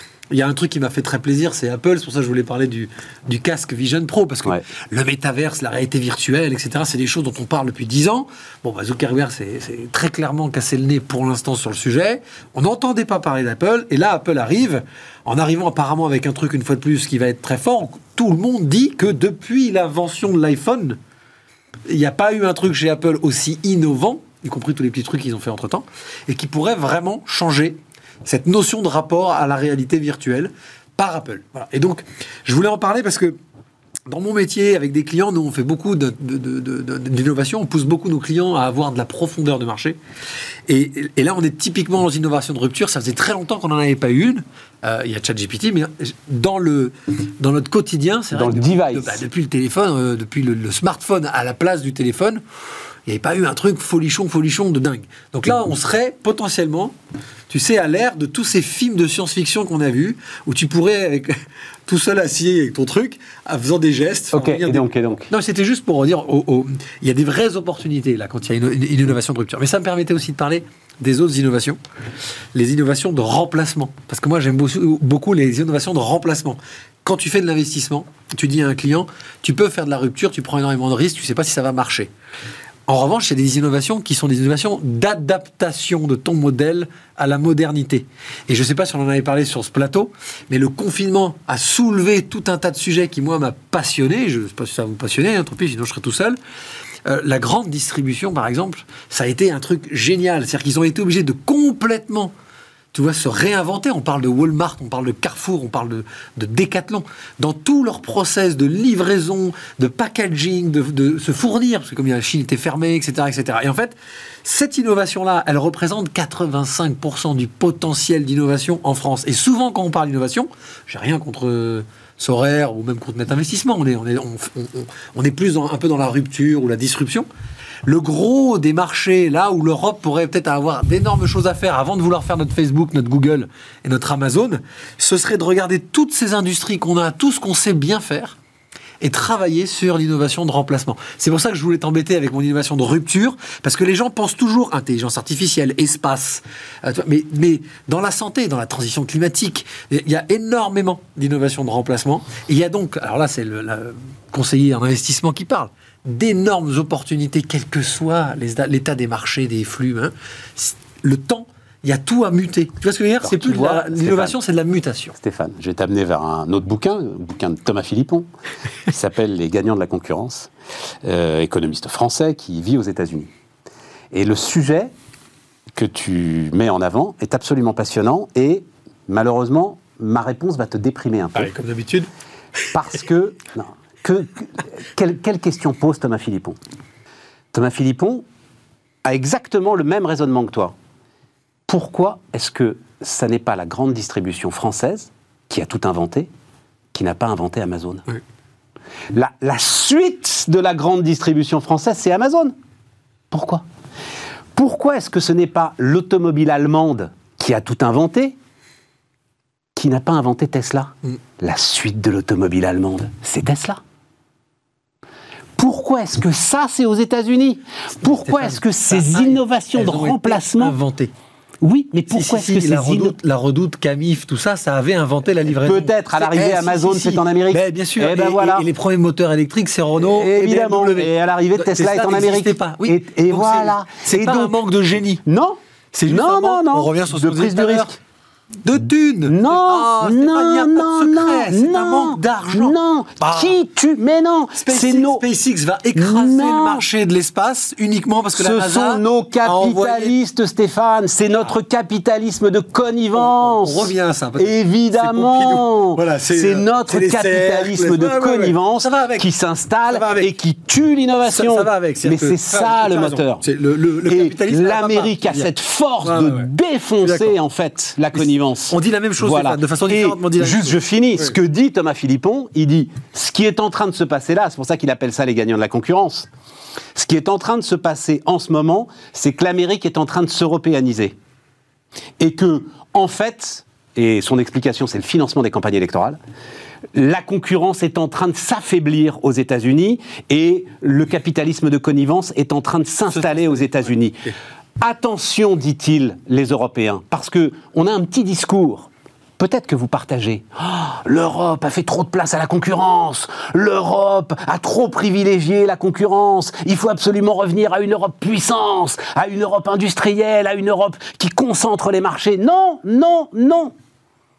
il y a un truc qui m'a fait très plaisir, c'est Apple. C'est pour ça que je voulais parler du, du casque Vision Pro, parce que Ouais. le métaverse, la réalité virtuelle, etc., c'est des choses dont on parle depuis 10 ans. Bon, bah, Zuckerberg c'est c'est très clairement cassé le nez pour l'instant sur le sujet. On n'entendait pas parler d'Apple, et là, Apple arrive, en arrivant apparemment avec un truc, une fois de plus, qui va être très fort. Tout le monde dit que depuis l'invention de l'iPhone, il n'y a pas eu un truc chez Apple aussi innovant, y compris tous les petits trucs qu'ils ont fait entre-temps, et qui pourrait vraiment changer cette notion de rapport à la réalité virtuelle par Apple. Et donc, je voulais en parler parce que dans mon métier, avec des clients, nous, on fait beaucoup d'innovation, on pousse beaucoup nos clients à avoir de la profondeur de marché. Et, et là, on est typiquement dans l'innovation de rupture. Ça faisait très longtemps qu'on n'en avait pas eu une. Euh, il y a ChatGPT, mais dans, le, dans notre quotidien, c'est Dans vrai le depuis- device. bah, depuis le téléphone, euh, depuis le, le smartphone à la place du téléphone, il n'y avait pas eu un truc folichon, folichon de dingue. Donc là, on serait potentiellement, tu sais, à l'ère de tous ces films de science-fiction qu'on a vus, où tu pourrais, avec, tout seul assis avec ton truc, en faisant des gestes. Ok, et des- donc, et donc? non, c'était juste pour dire, au- au- il y a des vraies opportunités là quand il y a une, une- innovation de rupture. Mais ça me permettait aussi de parler des autres innovations, les innovations de remplacement. Parce que moi, j'aime beaucoup, les innovations de remplacement. Quand tu fais de l'investissement, tu dis à un client, tu peux faire de la rupture, tu prends énormément de risques, tu sais pas si ça va marcher. En revanche, c'est des innovations qui sont des innovations d'adaptation de ton modèle à la modernité. Et je ne sais pas si on en avait parlé sur ce plateau, mais le confinement a soulevé tout un tas de sujets qui, moi, m'a passionné. Je ne sais pas si ça vous passionnait, hein, tant pis, sinon je serais tout seul. Euh, la grande distribution, par exemple, ça a été un truc génial. C'est-à-dire qu'ils ont été obligés de complètement tu vois, se réinventer. On parle de Walmart, on parle de Carrefour, on parle de, de Decathlon. Dans tout leur process de livraison, de packaging, de, se fournir, parce que comme la Chine était fermée, etc., etc. Et en fait, cette innovation-là, elle représente 85% du potentiel d'innovation en France. Et souvent, quand on parle d'innovation, j'ai rien contre euh, Sorer ou même contre Net Investissement. On est, plus un peu dans la rupture ou la disruption. Le gros des marchés, là où l'Europe pourrait peut-être avoir d'énormes choses à faire avant de vouloir faire notre Facebook, notre Google et notre Amazon, ce serait de regarder toutes ces industries qu'on a, tout ce qu'on sait bien faire, et travailler sur l'innovation de remplacement. C'est pour ça que je voulais t'embêter avec mon innovation de rupture, parce que les gens pensent toujours intelligence artificielle, espace, euh, mais, mais dans la santé, dans la transition climatique, il y a énormément d'innovation de remplacement. Il y a donc, alors là c'est le le conseiller en investissement qui parle, d'énormes opportunités, quel que soit l'état des marchés, des flux. hein. Le temps, il y a tout à muter. Tu vois ce que je veux dire? C'est plus l'innovation, c'est de la mutation. Stéphane, je vais t'amener vers un autre bouquin, un bouquin de Thomas Philippon, qui s'appelle Les gagnants de la concurrence, euh, économiste français qui vit aux États-Unis. Et le sujet que tu mets en avant est absolument passionnant et malheureusement, ma réponse va te déprimer un peu. Allez, comme d'habitude. Parce que, non, que, que- quelle, quelle question pose Thomas Philippon? Thomas Philippon a exactement le même raisonnement que toi. Pourquoi est-ce que ça n'est pas la grande distribution française qui a tout inventé, qui n'a pas inventé Amazon? Oui. la, la suite de la grande distribution française, c'est Amazon. Pourquoi? Pourquoi est-ce que ce n'est pas l'automobile allemande qui a tout inventé, qui n'a pas inventé Tesla? Mm. La suite de l'automobile allemande, c'est Tesla. Pourquoi est-ce que ça, c'est aux États-Unis Pourquoi est-ce que ces innovations de remplacement... inventées. Oui, mais pourquoi si, est-ce que si, la redoute, la redoute, Camif, tout ça, ça avait inventé la livraison. Peut-être, à l'arrivée, eh, Amazon, c'est en Amérique. Mais bien sûr. Eh ben et, voilà. et- et les premiers moteurs électriques, c'est Renault. et Évidemment. Et à l'arrivée, Tesla est en Amérique. Pas. Oui. Et- voilà. c'est- pas un manque de génie. Non C'est non, un non, manque- non. On revient sur ce de prise de risque. De thunes. Non, Ah, Stéphane, non, non, non, c'est un non, manque d'argent. Non, Bah. qui tu Mais non, SpaceX, nos, SpaceX va écraser Non. le marché de l'espace uniquement parce que la ce NASA sont nos a envoyé- capitalistes, Stéphane. C'est notre capitalisme de connivence. On- on revient à ça, Évidemment. Voilà, c'est, euh, notre capitalisme cercles. de Ouais, ouais, ouais. connivence Ça va avec. qui s'installe Ça et qui tue ça, l'innovation. ça va avec. Mais c'est ça le moteur. L'Amérique a cette force Ouais, de ouais, ouais. défoncer en fait la connivence. On dit la même chose, de façon différente, mais on dit la même juste, chose. je finis. Ce que dit Thomas Philippon, il dit ce qui est en train de se passer là, c'est pour ça qu'il appelle ça les gagnants de la concurrence. Ce qui est en train de se passer en ce moment, c'est que l'Amérique est en train de s'européaniser. Et que, en fait, et son explication, c'est le financement des campagnes électorales, la concurrence est en train de s'affaiblir aux États-Unis et le capitalisme de connivence est en train de s'installer aux États-Unis. Attention, dit-il, les Européens, parce que on a un petit discours. Peut-être que vous partagez. Oh, L'Europe a fait trop de place à la concurrence. L'Europe a trop privilégié la concurrence. Il faut absolument revenir à une Europe puissance, à une Europe industrielle, à une Europe qui concentre les marchés. Non, non, non.